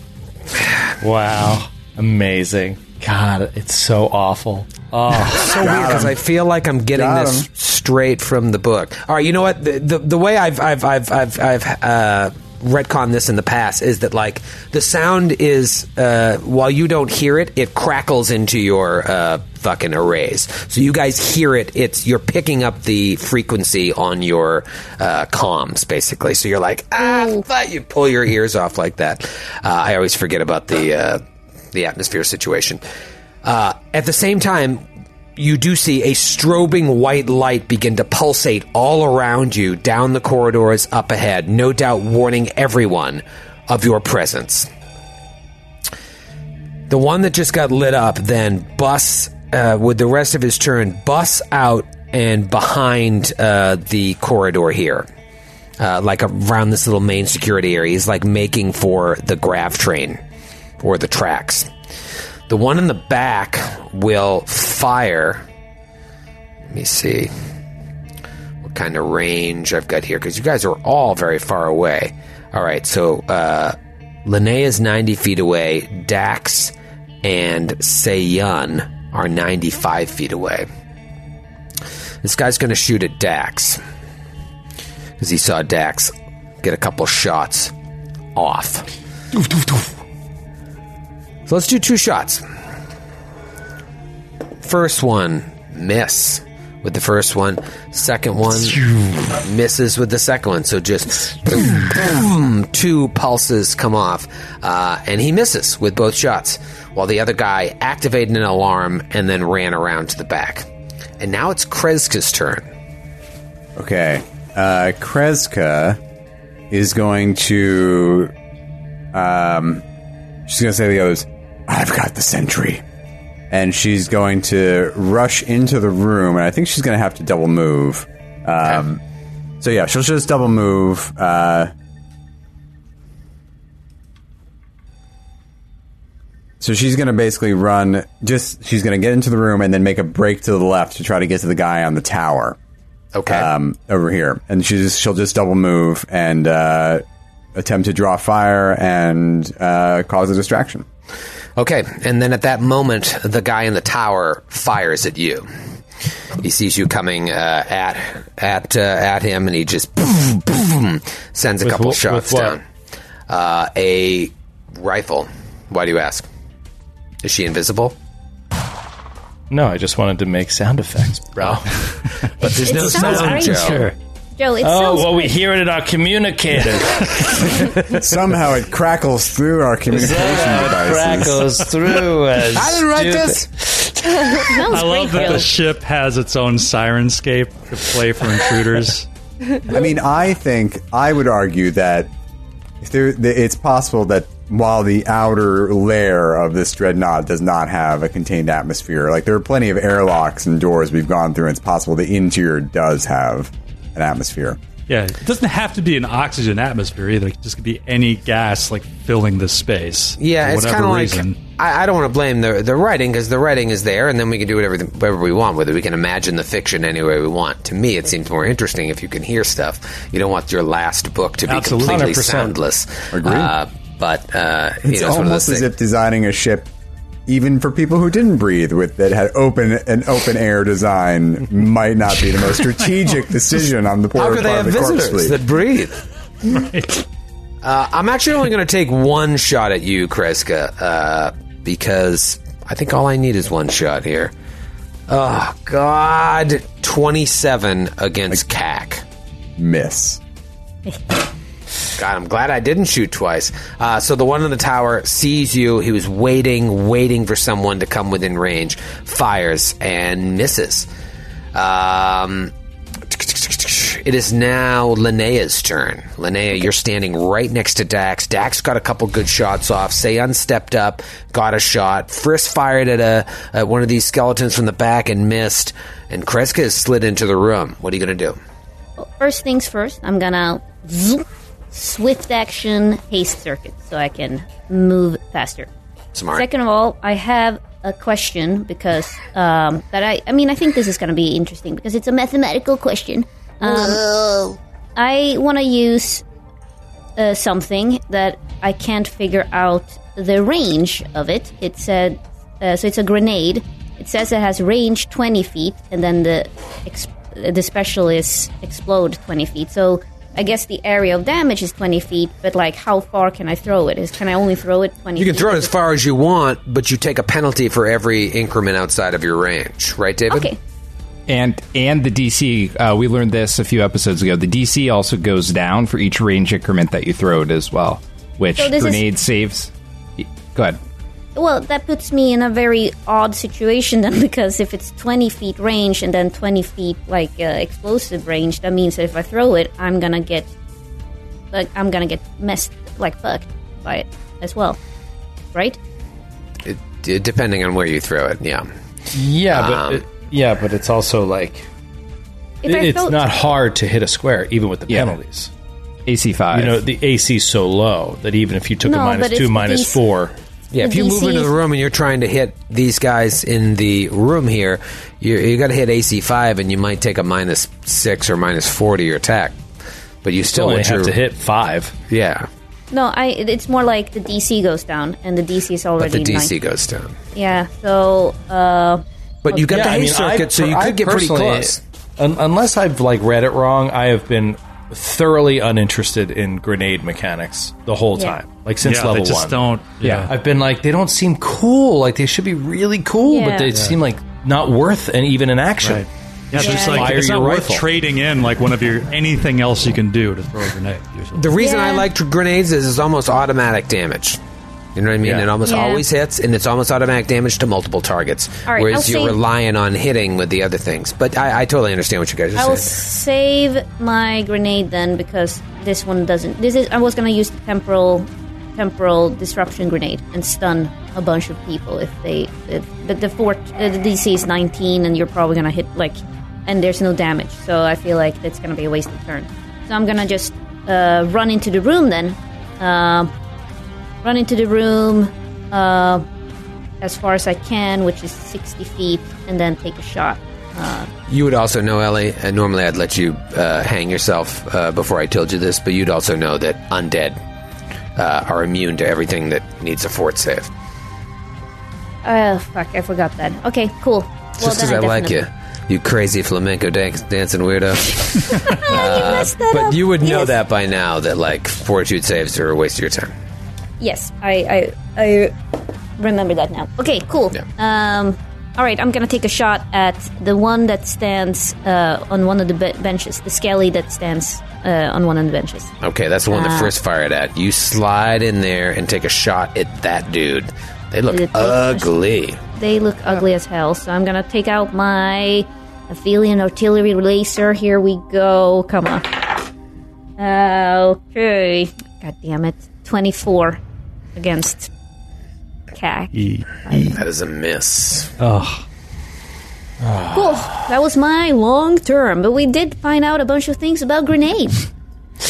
Wow. Amazing. God, it's so awful. Oh, so weird because I feel like I'm getting Got this him. straight from the book. All right, you know what? The the, the way I've I've I've I've, I've uh, retconned this in the past is that like the sound is uh, while you don't hear it, it crackles into your uh, fucking arrays. So you guys hear it. It's you're picking up the frequency on your uh, comms basically. So you're like ah, fuck," you pull your ears off like that. Uh, I always forget about the uh, the atmosphere situation. Uh, at the same time, you do see a strobing white light begin to pulsate all around you, down the corridors, up ahead, no doubt warning everyone of your presence. The one that just got lit up then busts, uh, with the rest of his turn, busts out and behind uh, the corridor here. Uh, like around this little main security area. He's like making for the grav train or the tracks. The one in the back will fire. Let me see what kind of range I've got here because you guys are all very far away. All right, so uh, Linnea's 90 feet away, Dax and Seiyun are 95 feet away. This guy's going to shoot at Dax because he saw Dax get a couple shots off. So let's do two shots. First one, miss with the first one. Second one, misses with the second one. So just boom, boom, two pulses come off, uh, and he misses with both shots, while the other guy activated an alarm and then ran around to the back. And now it's Kreska's turn. Okay. Uh, Kreska is going to. Um, she's going to say to the others, I've got the sentry. And she's going to rush into the room, and I think she's going to have to double move. Um, So, yeah, she'll just double move. Uh, So she's going to basically run, just, she's going to get into the room and then make a break to the left to try to get to the guy on the tower. Okay. Um, over here. And she just, she'll just double move and, uh, attempt to draw fire and, uh, cause a distraction. Okay, and then at that moment, the guy in the tower fires at you. He sees you coming uh, at at uh, at him, and he just boom, boom, sends a With couple wh- shots with what? down. Uh, a rifle. Why do you ask? Is she invisible? no, I just wanted to make sound effects, bro. but there's It no sounds sound, great. Joe. Joe, it oh, sounds well, we hear it in our communicator. Somehow it crackles through our communication devices. crackles through us. I didn't write this. I love that the ship has its own sirenscape to play for intruders. I mean, I think I would argue that if there, th- it's possible that while the outer layer of this dreadnought does not have a contained atmosphere, like there are plenty of airlocks and doors we've gone through, and it's possible the interior does have an atmosphere. Yeah, it doesn't have to be an oxygen atmosphere either. It just could be any gas like filling the space. Yeah, for it's kind whatever of reason. like I, I don't want to blame the the writing because the writing is there, and then we can do whatever the- whatever we want with it. We can imagine the fiction any way we want. To me, it seems more interesting if you can hear stuff. You don't want your last book to be Absolutely. completely 100%. soundless. Agree. Uh, but uh, you know, It's it's one of those almost as things. if designing a ship, even for people who didn't breathe, with that had open an open air design, might not be the most strategic decision on the How part could they part have of the corpse visitors fleet. that breathe? Uh, I'm actually only going to take one shot at you, Kreska, uh, because I think all I need is one shot here. Oh God, twenty-seven against CAC. Miss. God, I'm glad I didn't shoot twice. Uh, so the one in the tower sees you. He was waiting, waiting for someone to come within range. Fires and misses. Um, it is now Linnea's turn. Linnea, you're standing right next to Dax. Dax got a couple good shots off. Sayon stepped up, got a shot. Frisk fired at a at one of these skeletons from the back and missed. And Kreska has slid into the room. What are you going to do? First things first, I'm gonna zoom, swift action haste circuit so I can move faster. Smart. Second of all, I have a question because um, that I I mean I think this is gonna be interesting because it's a mathematical question. Um, I want to use uh, something that I can't figure out the range of it. It said uh, so it's a grenade. It says it has range twenty feet, and then the ex- the special is explode twenty feet. So I guess the area of damage is twenty feet, but like how far can I throw it? Is can I only throw it twenty? You can feet? throw it as far as you want, but you take a penalty for every increment outside of your range, right, David? Okay. and and the DC. Uh, we learned this a few episodes ago. The DC also goes down for each range increment that you throw it as well, which So this is- grenade saves. Go ahead. Well, that puts me in a very odd situation then, because if it's 20 feet range and then 20 feet like uh, explosive range, that means that if I throw it, I'm gonna get like I'm gonna get messed like fucked by it as well, right? It, d depending on where you throw it, yeah. Um, Yeah, but it- yeah, but it's also like If I it- it's throw- not hard to hit a square even with the penalties. AC five. You know the AC is so low that even if you took No, a minus but two, it's minus DC. four, Yeah, if you move into the room and you're trying to hit these guys in the room here, you you got to hit AC five, and you might take a minus six or minus four to your attack, but you still only want have your- to hit five. Yeah, No, I it- it's more like the DC goes down and the DC is but already the DC 90. goes down. Yeah, so uh But you got okay. the haste circuit, so you could get pretty personally- close. un- unless I've like read it wrong, I have been thoroughly uninterested in grenade mechanics the whole Yeah. time, like since Yeah, they level just one. don't- yeah. I've been like they don't seem cool. Like they should be really cool, Yeah. but they Yeah. seem like not worth an even an action. Right. Yeah, Just there's like fire it's your not worth rifle. trading in like one of your anything else you can do to throw a grenade. Usually. The reason I Yeah. like tr- grenades is it's almost automatic damage. You know what I mean? It almost Yeah. always hits, and it's almost automatic damage to multiple targets. All right, whereas I'll you're save- relying on hitting with the other things. But I, I totally understand what you guys are I will saying. save my grenade then because this one doesn't. This is I was gonna use the temporal temporal disruption grenade and stun a bunch of people if they. If, but the fort uh, the DC is 19 and you're probably gonna hit like, and there's no damage, so I feel like that's gonna be a wasted turn. So I'm gonna just uh, run into the room then. Um run into the room. Uh, as far as I can, which is 60 feet, and then take a shot. Uh, You would also know, Ellie, and normally I'd let you uh, hang yourself uh, before I told you this, but you'd also know that undead uh, are immune to everything that needs a fort save. Oh fuck! I forgot that. Okay, cool. Well, Just as I, like you, you crazy flamenco dan- dancing weirdo. Uh, but you would know that by now that like fortitude saves are a waste of your time. Yes, I, I I remember that now. Okay, cool. Um, all right, I'm gonna take a shot at the one that stands uh, on one of the be- benches, the skelly that stands uh, on one of the benches. Okay, that's the one Ah. that first fired at. You slide in there and take a shot at that dude. They look Did it take ugly. They look ugly as hell, so I'm gonna take out my Aphelion artillery laser. Here we go. Come on. Okay. God damn it. 24 against CAC. That is a miss. Oh. Cool. That was my long term, but we did find out a bunch of things about grenades.